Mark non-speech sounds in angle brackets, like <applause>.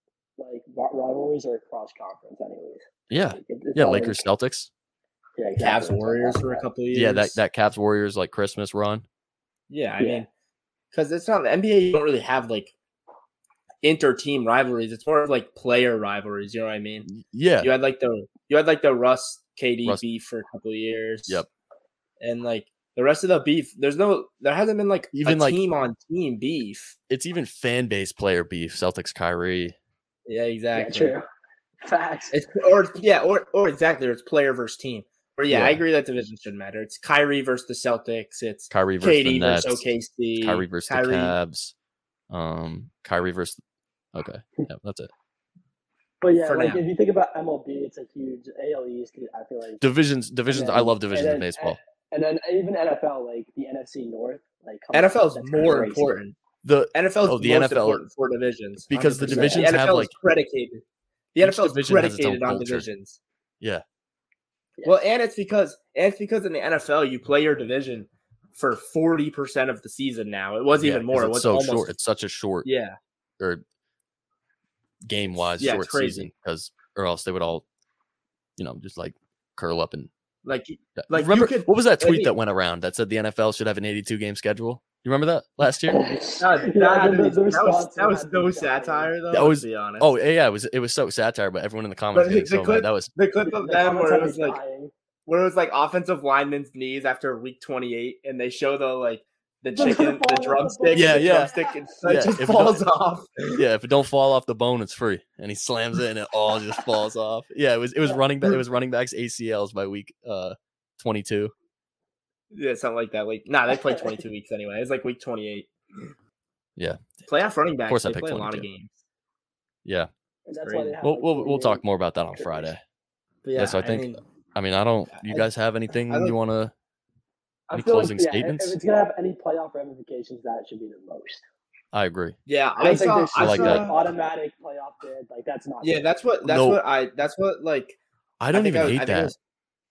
like ri- rivalries are cross conference, anyways. Yeah, Like, it- it's yeah. always- Lakers, Celtics. Yeah, exactly. Cavs Warriors for a couple of years. Yeah, that that Cavs Warriors like Christmas run. Yeah, I Yeah. mean, because it's not the NBA. You don't really have like inter-team rivalries. It's more of like player rivalries. You know what I mean? Y- Yeah, You had like the you had like the Russ KD Russ- beef for a couple of years. Yep. And like the rest of the beef, there's no there hasn't been like even Even, like- team on team beef. it's even fan base player beef. Celtics, Kyrie. Yeah, Yeah, exactly. true. <laughs> Facts. It's or it's- yeah, or or exactly, or it's player versus team. Or yeah, I Yeah. agree that division shouldn't matter. It's Kyrie versus the Celtics. It's Kyrie versus the Katie Nets. versus OKC. Kyrie versus the Cavs. Um, Kyrie versus. Okay, yeah, that's it. But yeah, for like now. if you think about MLB, it's a huge AL East. I feel like, Divisions, divisions. I then- love and divisions in then- baseball. uh, and then even NFL, like the NFC North, like come on, NFL is that's more crazy. <laughs> important. The NFL is Oh, the the most NFL important for divisions because the 100%. divisions have, NFL like- is predicated. The each NFL is division has its own predicated on culture. divisions. Yeah. Yeah. Well, and it's because and it's because in the NFL you play your division for forty percent of the season now. It was yeah, even 'cause more. It It's was so almost, short. It's such a short Yeah, or game wise Yeah, it's short crazy. season because or else they would all, you know, just like curl up and like <laughs> die. Like, you remember could- what was that I tweet mean- that went around that said the NFL should have an 82 game schedule? You remember that last year? Oh, No, Yeah, that, the- the- that the was, response that was had to no be shocking. satire, though. That let's was- be honest. Oh yeah, yeah, it was it was so satire, but everyone in the comments But hated it the so clip- bad. That <laughs> was the clip The of them comments where it had me was like dying. where it was like offensive linemen's knees after week twenty eight, and they show the like the <laughs> chicken, the drumstick, Yeah, the yeah. drumstick, and it Yeah, just if it falls off. yeah. If it don't fall off the bone, it's free. And he slams it, and it all just falls off. Yeah, it was it was running back. It was running backs ACLs by week uh 22. Yeah, something like that. Like, nah, they play twenty two weeks anyway. It's like week twenty eight. Yeah. playoff running backs. course I they picked play a lot of 22. games. Yeah. And that's why they Crazy. have. We'll like, we'll, we'll 48 talk more about that on Sure. Friday. But yeah, Yes, I think- mean, I mean, I don't. You I- guys have anything I don't- you want to? I Any feel closing like, yeah, if- statements? If it's gonna have any playoff ramifications, that should be the most. I agree. yeah, I don't I, think saw, there's I like like saw, that. automatic playoff bid. Like that's not. Yeah, that's what that's No. what I that's what like I don't think even was- hate think it that. was-